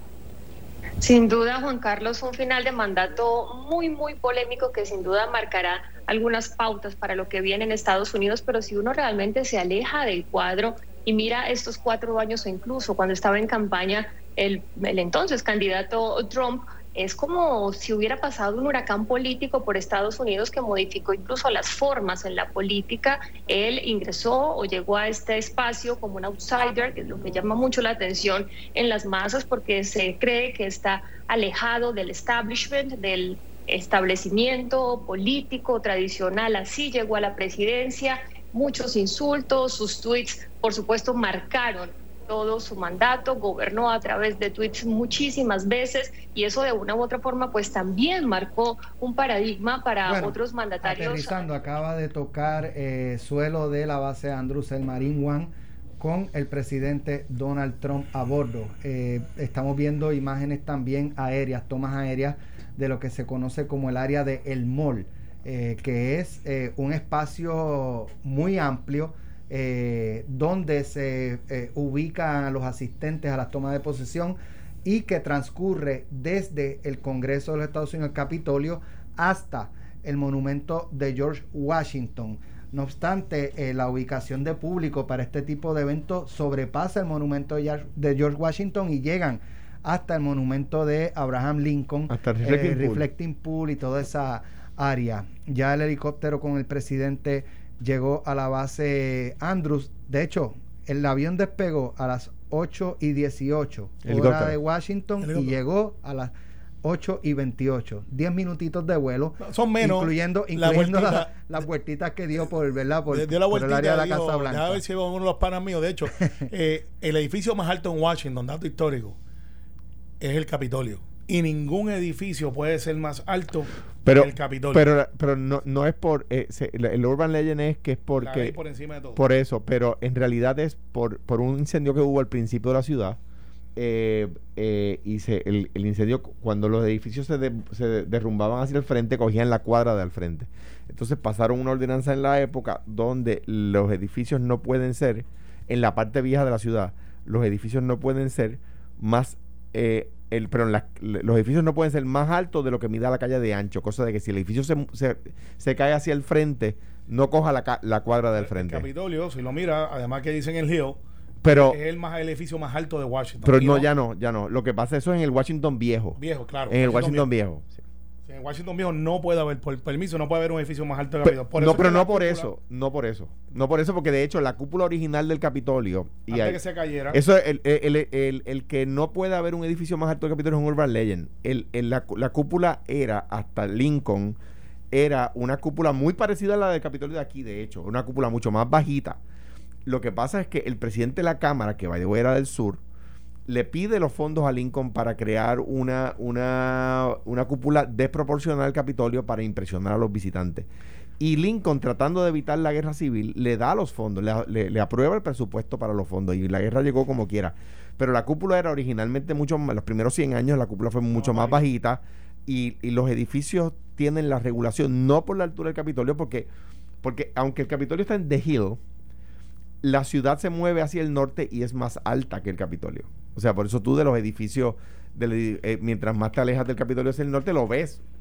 Sin duda, Juan Carlos, un final de mandato muy, muy polémico que sin duda marcará algunas pautas para lo que viene en Estados Unidos, pero si uno realmente se aleja del cuadro y mira estos cuatro años o incluso cuando estaba en campaña el, el entonces candidato Trump, es como si hubiera pasado un huracán político por Estados Unidos que modificó incluso las formas en la política. Él ingresó o llegó a este espacio como un outsider, que es lo que llama mucho la atención en las masas porque se cree que está alejado del establishment, del establecimiento político tradicional. Así llegó a la presidencia. Muchos insultos, sus tweets, por supuesto, marcaron todo su mandato, gobernó a través de tweets muchísimas veces y eso de una u otra forma pues también marcó un paradigma para otros mandatarios. Aterrizando, acaba de tocar eh, suelo de la base Andrews el Marine One con el presidente Donald Trump a bordo. Eh, estamos viendo imágenes también aéreas, tomas aéreas de lo que se conoce como el área de El Mall, eh, que es un espacio muy amplio eh, donde se eh, ubican a los asistentes a las tomas de posesión y que transcurre desde el Congreso de los Estados Unidos, el Capitolio, hasta el monumento de George Washington. No obstante, eh, la ubicación de público para este tipo de eventos sobrepasa el monumento de George Washington y llegan hasta el monumento de Abraham Lincoln, hasta Reflecting, Reflecting Pool y toda esa área. Ya el helicóptero con el presidente llegó a la base Andrews. De hecho, el avión despegó a las 8 y 18 hora de Washington y llegó a las 8 y 28. 10 minutitos de vuelo. Son menos. Incluyendo, incluyendo las vueltitas que dio por, ¿verdad? Por, dio la el área de la Casa Blanca. A ver si uno de los panas míos. De hecho, eh, el edificio más alto en Washington, dato histórico, es el Capitolio y ningún edificio puede ser más alto pero, el Capitolio. Pero, pero no, no es por. Eh, el Urban Legend es que es porque. por encima de todo. Por eso, pero en realidad es por, por un incendio que hubo al principio de la ciudad. Eh, eh, y se, el, incendio, cuando los edificios se, se derrumbaban hacia el frente, cogían la cuadra de al frente. Entonces pasaron una ordenanza en la época donde los edificios no pueden ser, en la parte vieja de la ciudad, los edificios no pueden ser más eh, el, pero los edificios no pueden ser más altos de lo que mida la calle de ancho, cosa de que si el edificio se, se, cae hacia el frente, no coja la, la cuadra del frente. El Capitolio, si lo mira, además que dicen el Hill, pero, es el, más, el edificio más alto de Washington. Pero no, ya no, ya no. Lo que pasa eso es en el Washington viejo. Viejo, claro. En el Washington viejo. En Washington viejo no puede haber, por permiso, no puede haber un edificio más alto de Capitolio. no, pero no por eso, no por eso. No por eso, porque de hecho la cúpula original del Capitolio. Y antes que se cayera. Eso, el, el, el, el, que no puede haber un edificio más alto del Capitolio es un urban legend. El, la, la cúpula era hasta Lincoln, era una cúpula muy parecida a la del Capitolio de aquí, de hecho. Una cúpula mucho más bajita. Lo que pasa es que el presidente de la Cámara, que va de era del sur, le pide los fondos a Lincoln para crear una, una, una cúpula desproporcional al Capitolio para impresionar a los visitantes. Y Lincoln, tratando de evitar la guerra civil, le da los fondos, le, aprueba el presupuesto para los fondos y la guerra llegó como quiera. Pero la cúpula era originalmente mucho más, los primeros 100 años la cúpula fue mucho más bajita y, los edificios tienen la regulación, no por la altura del Capitolio, porque, porque aunque el Capitolio está en The Hill, la ciudad se mueve hacia el norte y es más alta que el Capitolio. O sea, por eso tú de los edificios, eh, mientras más te alejas del Capitolio hacia el norte, lo ves,